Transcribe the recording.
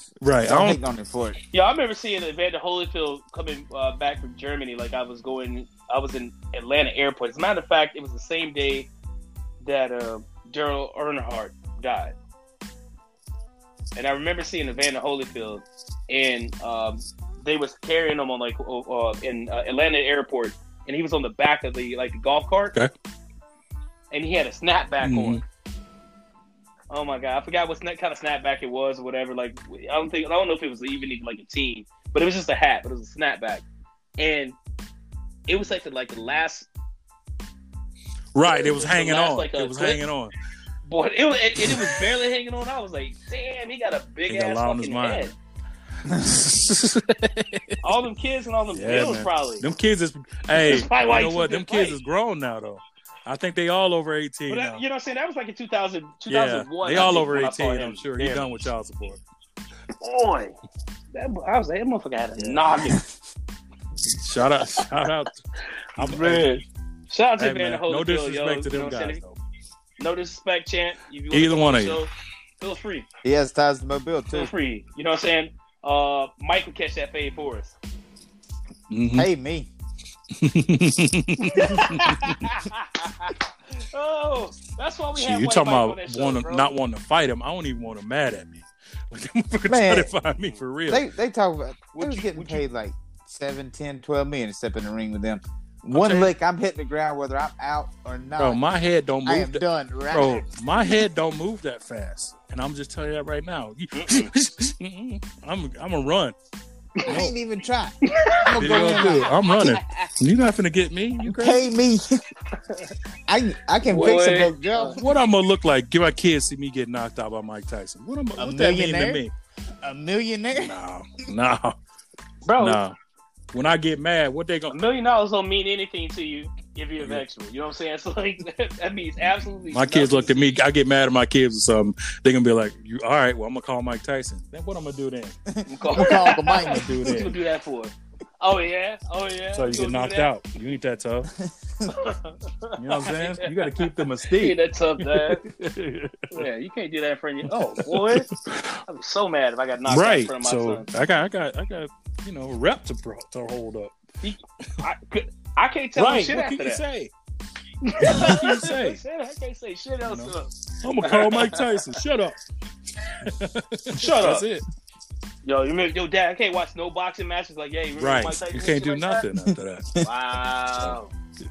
right. Don't I hate don't. on him for it. Yeah, I remember seeing Evander Holyfield coming uh, back from Germany. Like I was going, I was in Atlanta airport. As a matter of fact, it was the same day that uh, Daryl Earnhardt died, and I remember seeing Evander Holyfield, and um, they was carrying him on like uh, uh, in uh, Atlanta airport, and he was on the back of the like golf cart, Okay. and he had a snapback Mhm. on. Oh my god, I forgot what sna- kind of snapback it was or whatever. Like I don't think I don't know if it was even even like a team, but it was just a hat, but it was a snapback, and it was like the like the last Right. It was The hanging last, on. like, uh, it was clip. hanging on. boy. It, was- it, it was barely hanging on. I was like, damn, he got a big He got ass a lot on his fucking mind. head. All them kids and all them Yeah, bills man. probably. them kids is hey. That's probably why you know he what? took Them that kids fight. is grown now though. I think they all over 18 But now. that, you know what I'm saying? That was like in 2000, yeah, 2001. they I all think, over when I saw 18. him. I'm sure he Yeah. done with child support. Boy, that, bo- I was like, that motherfucker had a noggin. Shout out, shout out. I'm, Man. Shout out to Hey, Van man, no disrespect to them guys. Though. No disrespect, champ. If you wanna Either come one on of the you. show, Feel free. He has ties to Mobile too. Feel free. You know what I'm saying? Uh, Mike will catch that fade for us. Mhm. Hey me. oh, that's why we Shit, have you White talking Mike on that about show, wanna, bro. not wanting to fight him? I don't even want him mad at me. Like, them motherfuckers Man. trying to find me for real. They they talk about Would they was you- getting would you- paid like seven, ten, twelve million to step in the ring with them. One Okay. lick, I'm hitting the ground whether I'm out or not. bro, my head don't I am move. That, done. Right. bro, my head don't move that fast, and I'm just telling you that right now. You- I'm I'm a run. I ain't even trying. You I'm know what gonna I'm go doing? in. I'm running. You're not gonna get me. You crazy? Pay me. I I can fix Boy. a broke jaw. What I'm gonna look like? Give my kids see me get knocked out by Mike Tyson. What I'm A what that mean to millionaire? me? A millionaire. No, no, bro, no. When I get mad, what they a gonna? million dollars don't mean anything to you if you're Yeah. eventual. You know what I'm saying? So like that means absolutely. My kids nothing. looked at me. I get mad at my kids or something. They gonna be like, "You all right? Well, I'm gonna call Mike Tyson. Then what I'm gonna do then? I'm call- We'll call Uncle Mike. I'ma do What you that. gonna do that for? Oh yeah, oh yeah. So you get gonna knocked do out. You ain't that tough. that? You know what I'm saying? You gotta keep the You mystique. that tough, dad. Yeah, you can't do that in front of your. Oh boy, I'm so mad if I got knocked out in right. front of my So son. I got, I got, I got, you know, a rep to pro- to hold up. I, could, I can't tell him right. shit What after can you that. say? what can you say? I can't say shit else. know. to him. I'm gonna call Mike Tyson. Shut up. Shut That's up. it. Yo, you remember, yo, Dad, I can't watch no boxing matches. Like, yeah, you remember Right. Mike Tyson You and shit can't do like nothing after that. That? Wow.